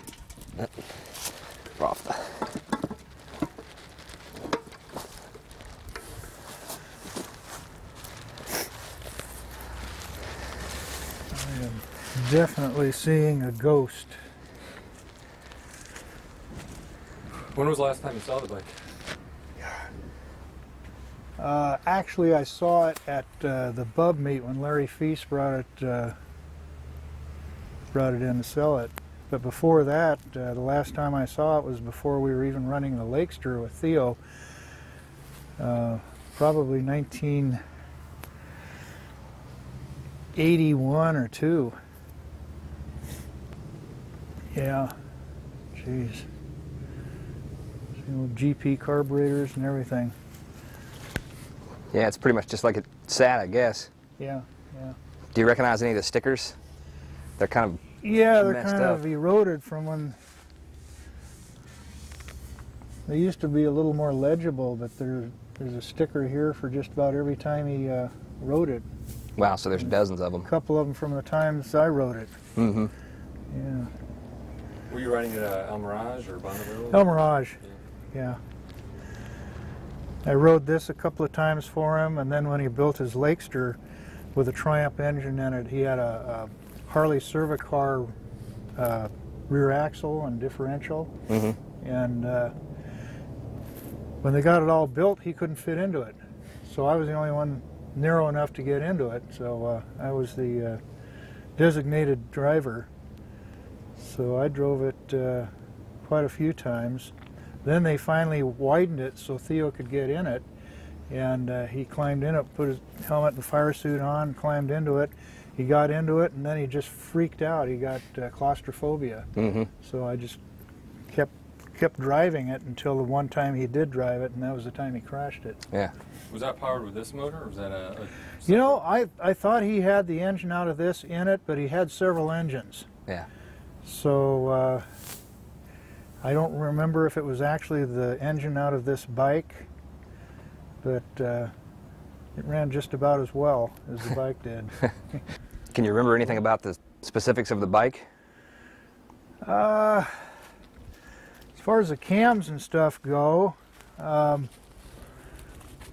definitely seeing a ghost. When was the last time you saw the bike? Uh, actually, I saw it at uh, the Bub meet when Larry Feast brought it uh, brought it in to sell it. But before that, uh, the last time I saw it was before we were even running the Lakester with Theo. Uh, probably 1981 or two. Yeah. Jeez. You know, GP carburetors and everything. Yeah, it's pretty much just like it sat, I guess. Yeah, yeah. Do you recognize any of the stickers? They're kind of Yeah, they're kind up. of eroded from when they used to be a little more legible, but there, there's a sticker here for just about every time he uh, wrote it. wow. So there's dozens of them. A couple of them from the times I wrote it. Mm-hmm. Yeah. Were you riding at uh, El Mirage or Bonneville? El Mirage. Yeah. I rode this a couple of times for him, and then when he built his Lakester with a Triumph engine in it, he had a, a Harley Servi-Car uh, rear axle and differential. Mm-hmm. and uh, when they got it all built, he couldn't fit into it. So I was the only one narrow enough to get into it. So uh, I was the uh, designated driver. So I drove it uh, quite a few times. Then they finally widened it so Theo could get in it, and uh, he climbed in it, put his helmet and fire suit on, climbed into it. He got into it, and then he just freaked out. He got uh, claustrophobia. Mm-hmm. So I just kept kept driving it until the one time he did drive it, and that was the time he crashed it. Yeah. Was that powered with this motor, or was that a? a You know, I I thought he had the engine out of this in it, but he had several engines. Yeah. So uh, I don't remember if it was actually the engine out of this bike, but uh, it ran just about as well as the bike did. Can you remember anything about the specifics of the bike? Uh, as far as the cams and stuff go, um,